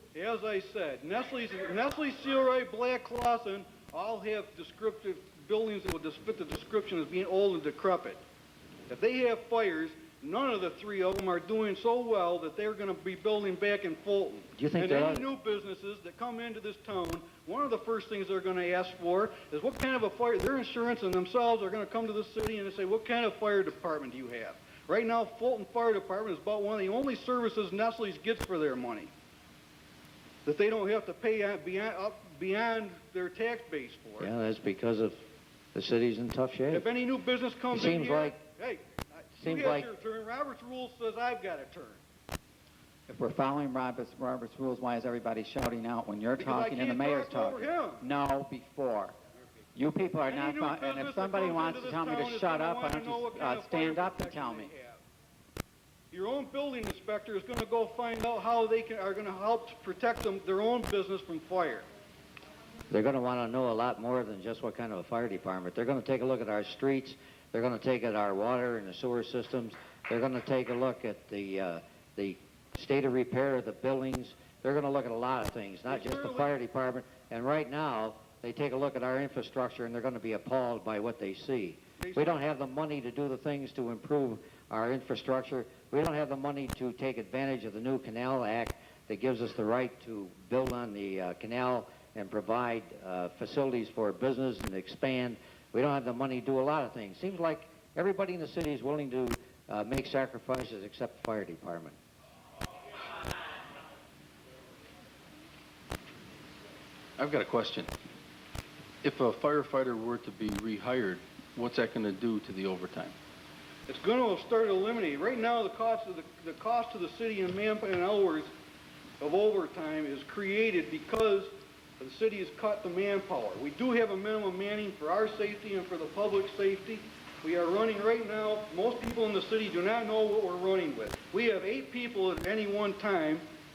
As I said, Nestle's, Nestle, Sealy, Black Clausen all have descriptive buildings that would just fit the description as being old and decrepit. If they have fires, none of the three of them are doing so well that they're going to be building back in Fulton. Do you think and they any ought- new businesses that come into this town, one of the first things they're going to ask for is what kind of a fire, their insurance and themselves are going to come to the city and say, what kind of fire department do you have? Right now, Fulton Fire Department is about one of the only services Nestle's gets for their money that they don't have to pay out beyond, up beyond their tax base for. it. Yeah, that's because of the city's in tough shape. If any new business comes It in seems here, like- hey, I- seems you got like- your turn. Robert's rule says I've got a turn. If we're following Robert's, Robert's rules, why is everybody shouting out when you're Because I talking and the can't mayor's talk over talking? No, before. You people are Any not, new fo- and business if that somebody comes wants to into this tell me town is to shut gonna up, wanna why don't know you what kind uh, of stand fire up and protection tell they me? have. Your own building inspector is gonna go find out how they can, are gonna help protect them, their own business from fire. They're going to want to know a lot more than just what kind of a fire department. They're going to take a look at our streets. They're going to take at our water and the sewer systems. They're going to take a look at the uh, the state of repair of the buildings. They're going to look at a lot of things, not just the Surely. fire department. And right now, they take a look at our infrastructure and they're going to be appalled by what they see. We don't have the money to do the things to improve our infrastructure. We don't have the money to take advantage of the new Canal Act that gives us the right to build on the uh, canal and provide uh, facilities for business and expand. We don't have the money to do a lot of things. Seems like everybody in the city is willing to uh, make sacrifices except the fire department. I've got a question. If a firefighter were to be rehired, what's that going to do to the overtime? It's going to start eliminating. Right now, the cost of the, the cost to the city in man and hours of overtime is created because the city has cut the manpower. We do have a minimum manning for our safety and for the public safety. We are running right now, most people in the city do not know what we're running with. We have eight people at any one time